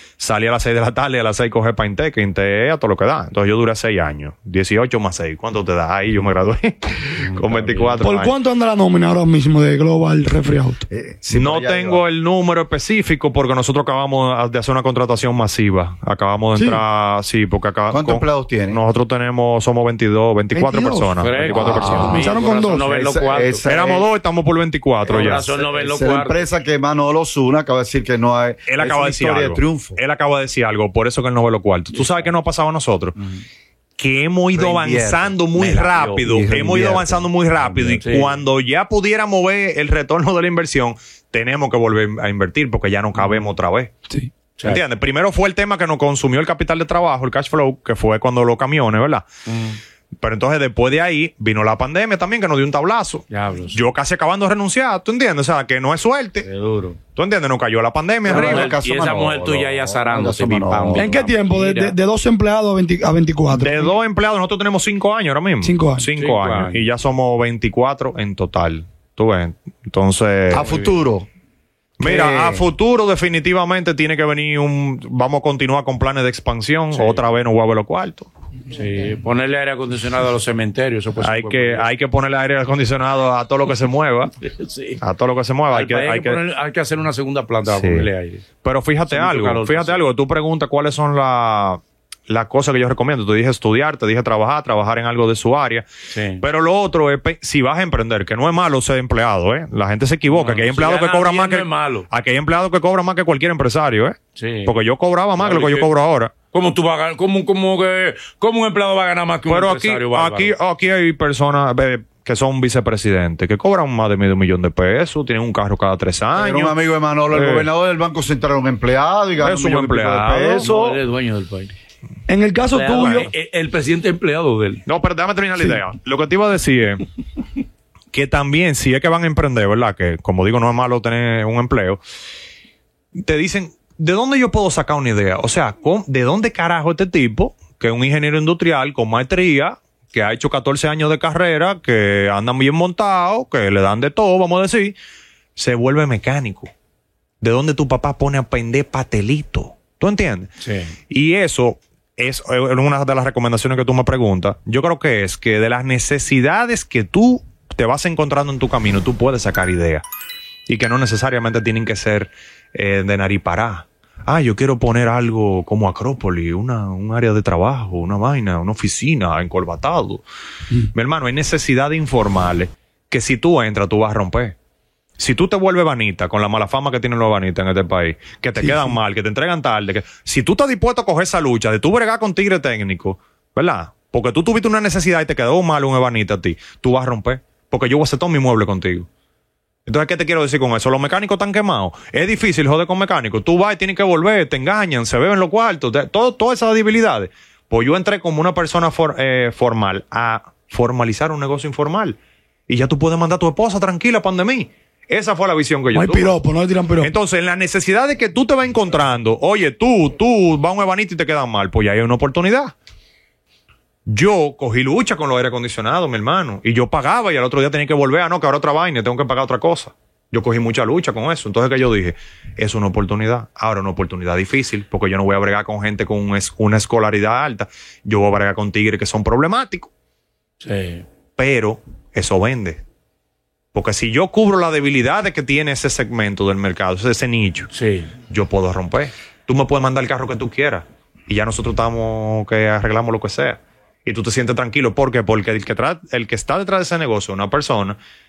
salir a las 6 de la tarde, a las 6 coger para Intel, que Intel es a todo lo que da. Entonces yo duré seis años, 18 más 6. ¿Cuánto te da? Ahí yo me gradué con 24 ¿Por años. cuánto anda la nómina ahora mismo de Global Refri Out? Eh, no tengo el número específico porque nosotros acabamos de hacer una contratación masiva. Acabamos de Sí. entrar, sí, porque acá. ¿Cuántos empleados tienen? Nosotros tenemos, somos 22, 24 22. personas. 24 personas. Comenzaron con dos. No ven los Esa- cuatro. esa Éramos Ah. es- dos, estamos por 24 Con ya. razón no ven los esa es la cuartos. empresa que Manolo Zuna acaba de decir que no hay. Él es acaba una de decir historia de algo. triunfo. Él acaba de decir algo, por eso que él no ve los cuartos. Tú sabes que nos ha pasado a nosotros. Que hemos ido Mm. Reinvierte. avanzando muy Me la dio. rápido. Y Hemos ido reinvierte. avanzando muy rápido. Y Sí. cuando ya pudiéramos ver el retorno de la inversión, tenemos que volver a invertir porque ya no Mm. cabemos otra vez. Sí. ¿Entiendes? Primero fue el tema que nos consumió el capital de trabajo, el cash flow, que fue cuando los camiones, ¿verdad? Pero entonces después de ahí vino la pandemia también que nos dio un tablazo. Diablos. Yo casi acabando de renunciar, ¿tú entiendes? O sea, que no es Qué suerte. duro. ¿Tú entiendes? Nos cayó la pandemia Pero arriba. el caso y esa Manolo, mujer tuya ahí azarándose, el caso pim, pam, Manolo. ¿En qué tiempo? De, de, de 12 empleados a, 20 a 24. De dos empleados, nosotros tenemos cinco años ahora mismo. Cinco años. Cinco, Cinco años. años. Y ya somos 24 en total. ¿Tú ves? Entonces, A futuro. Mira, a futuro definitivamente tiene que venir un... Vamos a continuar con planes de expansión. Otra vez no voy a ver los cuartos. Sí, ponerle aire acondicionado a los cementerios. Eso puede ser hay, por- que, hay que ponerle aire acondicionado a todo lo que se mueva. Sí. A todo lo que se mueva. Ah, Hay Al que, país hay que- poner- hay que hacer una segunda planta para Sí. ponerle aire. Pero Hace fíjate mucho algo, calor, fíjate sí. algo. Tú preguntas cuáles son la- las cosas que yo recomiendo. Te dije estudiar, te dije trabajar, trabajar en algo de su área. Sí. Pero lo otro es pe- si vas a emprender, que no es malo ser empleado, ¿eh? La gente se equivoca. No, que hay si empleados que ganas cobran bien, más que. no es malo. Aquí hay empleados que cobran más que cualquier empresario, ¿eh? Sí. Porque yo cobraba más que lo que yo Claro, y cobro ahora. ¿Cómo tú vas a ganar? ¿Cómo, cómo que- cómo un empleado va a ganar más que un Pero aquí, empresario? bárbaro? aquí, aquí hay personas eh, que son vicepresidentes, que cobran más de medio millón de pesos, tienen un carro cada tres Era un años. amigo de Manolo, el Eh. gobernador del Banco Central, un empleado y ganó Es un millón y pico de empleado. pesos. No, él es dueño del país. En el caso tuyo, El, el- el presidente empleado de él. No, pero déjame terminar la idea. Lo que te iba a decir es que también, si es que van a emprender, ¿verdad? Que como digo, no es malo tener un empleo. Te dicen, ¿de dónde yo puedo sacar una idea? O sea, ¿con- ¿de dónde carajo este tipo, que es un ingeniero industrial con maestría, que ha hecho 14 años de carrera, que andan bien montados, que le dan de todo, vamos a decir, se vuelve mecánico? ¿De dónde tu papá pone a pender patelito? ¿Tú entiendes? Sí. Y eso es eh, una de las recomendaciones que tú me preguntas. Yo creo que es que de las necesidades que tú te vas encontrando en tu camino, tú puedes sacar ideas. Y que no necesariamente tienen que ser eh, de naripará. Ah, yo quiero poner algo como Acrópolis, una, un área de trabajo, una vaina, una oficina, encolbatado. Mi hermano, hay necesidades informales que si tú entras, tú vas a romper. Si tú te vuelves banita con la mala fama que tienen los banitas en este país, que te quedan mal, que te entregan tarde, que si tú estás dispuesto a coger esa lucha de tú bregar con tigre técnico, ¿verdad? Porque tú tuviste una necesidad y te quedó mal un ebanita a ti, tú vas a romper. Porque yo voy a hacer todo mi mueble contigo. Entonces, ¿qué te quiero decir con eso? Los mecánicos están quemados. Es difícil joder con mecánicos. Tú vas y tienes que volver, te engañan, se beben los cuartos, te- todo- todas esas debilidades. Pues yo entré como una persona for- eh, formal a formalizar un negocio informal. Y ya tú puedes mandar a tu esposa tranquila, pan de mí. Esa fue la visión que yo no hay tuve. piropo, no le tiran piropo. Entonces, en las necesidades que tú te vas encontrando, oye, tú, tú, vas a un ebanito y te quedan mal, pues ya hay una oportunidad. Yo cogí lucha con los aire acondicionados, mi hermano, y yo pagaba y al otro día tenía que volver, ah, no, que ahora otra vaina, tengo que pagar otra cosa. Yo cogí mucha lucha con eso. Entonces, que yo dije, es una oportunidad. Ahora, una oportunidad difícil, porque yo no voy a bregar con gente con un es- una escolaridad alta. Yo voy a bregar con tigres que son problemáticos Sí. pero eso vende. Porque si yo cubro las debilidades que tiene ese segmento del mercado, ese, ese nicho, Sí. yo puedo romper. Tú me puedes mandar el carro que tú quieras y ya nosotros estamos que arreglamos lo que sea. Y tú te sientes tranquilo. ¿Por qué? Porque el que, tra- el que está detrás de ese negocio es una persona